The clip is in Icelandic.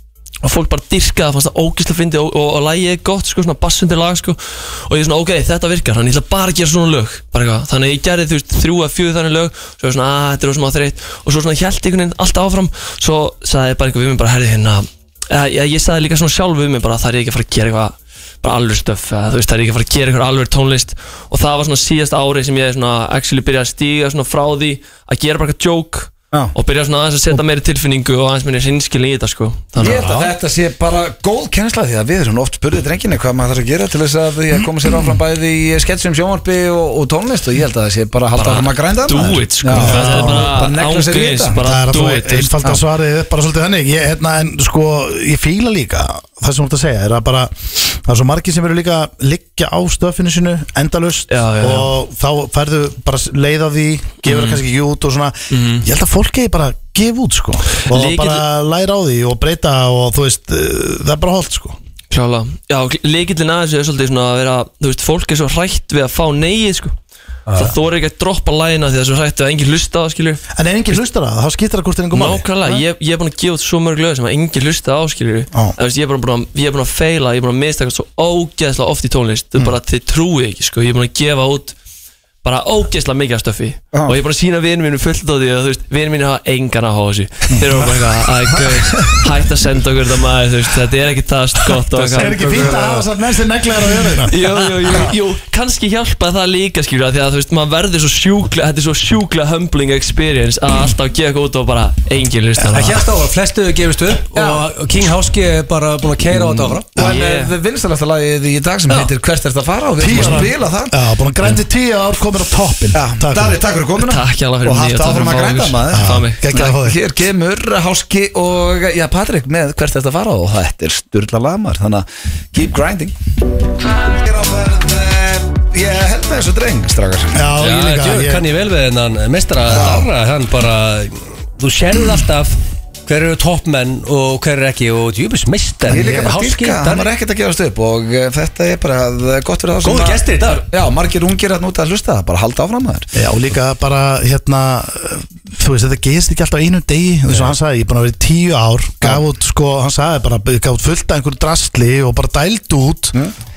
og fólk bara dyrkaði, fannst það ógislega fyndi og, og, og lagið er gott, sko, svona bassundir lag sko. og ég er svona, ok, þetta virkar, þannig ég ætla bara að gera svona lög, bara eitthvað, þannig að ég gerði þú veist, þrjú að fjöðu þannig lög, svo var ég svona, að þetta er svona þreitt, og svo svona hjælt einhvern veginn allt áfram, svo sagði ég bara einhver við mig bara, herði hérna, eða, ég, ég sagði líka svona sjálf við mig bara, það er ég ekki að fara að gera eitthvað bara alveg stöf, eða, þú veist, það er ég ekki að fara að gera eitthvað alveg tónlist og það var svona síðast ári sem ég svona actually byrjaði að stíga svona frá því að gera bara eitthvað joke Já. og byrja svona aðeins að setja meiri tilfinningu og aðeins meiri sinnskilin í þetta sko Ég held að þetta sé bara góð kennsla því að við erum oft spurðið drengina hvað maður þarf að gera til þess að ég koma sér áfram bæði í sketsum sjónvarpi og, og tónlist og ég held að það sé bara að halda áfram að grænda do maður. it sko Já, það er bara bara negla sér í ángriðis þetta. Það er bara að do þú it þú veist. einfalda svarið er bara svolítið þannig ég, hérna, en sko, ég fíla líka það sem þú ert að segja, er að bara það er svo margir sem eru líka að liggja á stöfinu sinu endalust Já, já, Mhm. já. og þá færðu bara leið á því gefur það kannski ekki út og svona Mhm. ég held að fólk eigi bara að gefa út sko og Lykill- bara læra á því og breyta og þú veist, uh, það er bara holdt sko klála já, leikillin aðeins er svolítið svona að vera þú veist, fólk er svo hrætt við að fá neið sko það þóri ekki að droppa lægina því það er svo hrætt við að enginn hlusta á það skilju en ef enginn hlustar að það, þá skiptir það hvort er einhver máli nákvæmlega, ég, ég er búin að gefa út svo mörg lög sem að enginn hlusta á skilju Já. Það veist, ég er bara búin að, ég er búin að feila, ég er búin að mista eitthvað svo ógeðslega oft í tónlist mm. bara þið trúi ekki, sko, ég er búin að gefa út bara ógeðslega mikið af stöfi og ég er búin að sína vinnu mínu fullt á því að þú veist, vinnu mínu hafa engan að háa Mm. þessu þeir eru bara eitthvað, "Æ, gaur, hætt að senda okkur þetta maður, þú veist, þetta er ekki það gott og er eitthvað ekki fínt að hafa samt næstir neglaðar á jörðina Jú, jú, jú, jú, kannski hjálpa það líka skilur að því að þú veist, maður verður svo sjúkla þetta er svo sjúkla humbling experience að alltaf gefa eitthvað út og bara engin hlusta Það hérst á að flestu gefist upp og King Háski er bara búin að keira á Mm. þetta áfram Og hann Ég- er vinstalasta lagið í dag sem heitir Hvert er þetta að fara og við erum að spila það Já, búin að grændi tíu ár komin á toppin Já, Davíð, takk fyrir komuna Takk hjá fyrir Og mig haft áfram að grænda maður Það mig Gekkið að fá þig Hér kemur Háski og já, Patrik með hvert þetta fara og þetta er styrla lamar þannig að keep grinding Ég er á ferð eh, ég held með þessu dreng strákar Já, Já, ég líka djöfull ég- kann ég vel við hennan mestara Darra, hann bara þú sérðu alltaf hver eru toppmenn og hver eru ekki og djúbis mestar Ég er líka bara dyrka, hann var ekkert að gefast upp og eh, þetta er bara eh, gott fyrir það sem Góðir að- gestir í dag. Já, margir ungir að núta að hlusta bara halda áfram maður Já, og líka bara, hérna, uh, þú veist, þetta gerist ekki alltaf á einum degi, þú veist, og hann sagði, ég er búin að vera í tíu ár, gaf út, sko, hann sagði bara, gaf út fullt af einhverju drastli og bara dælt út,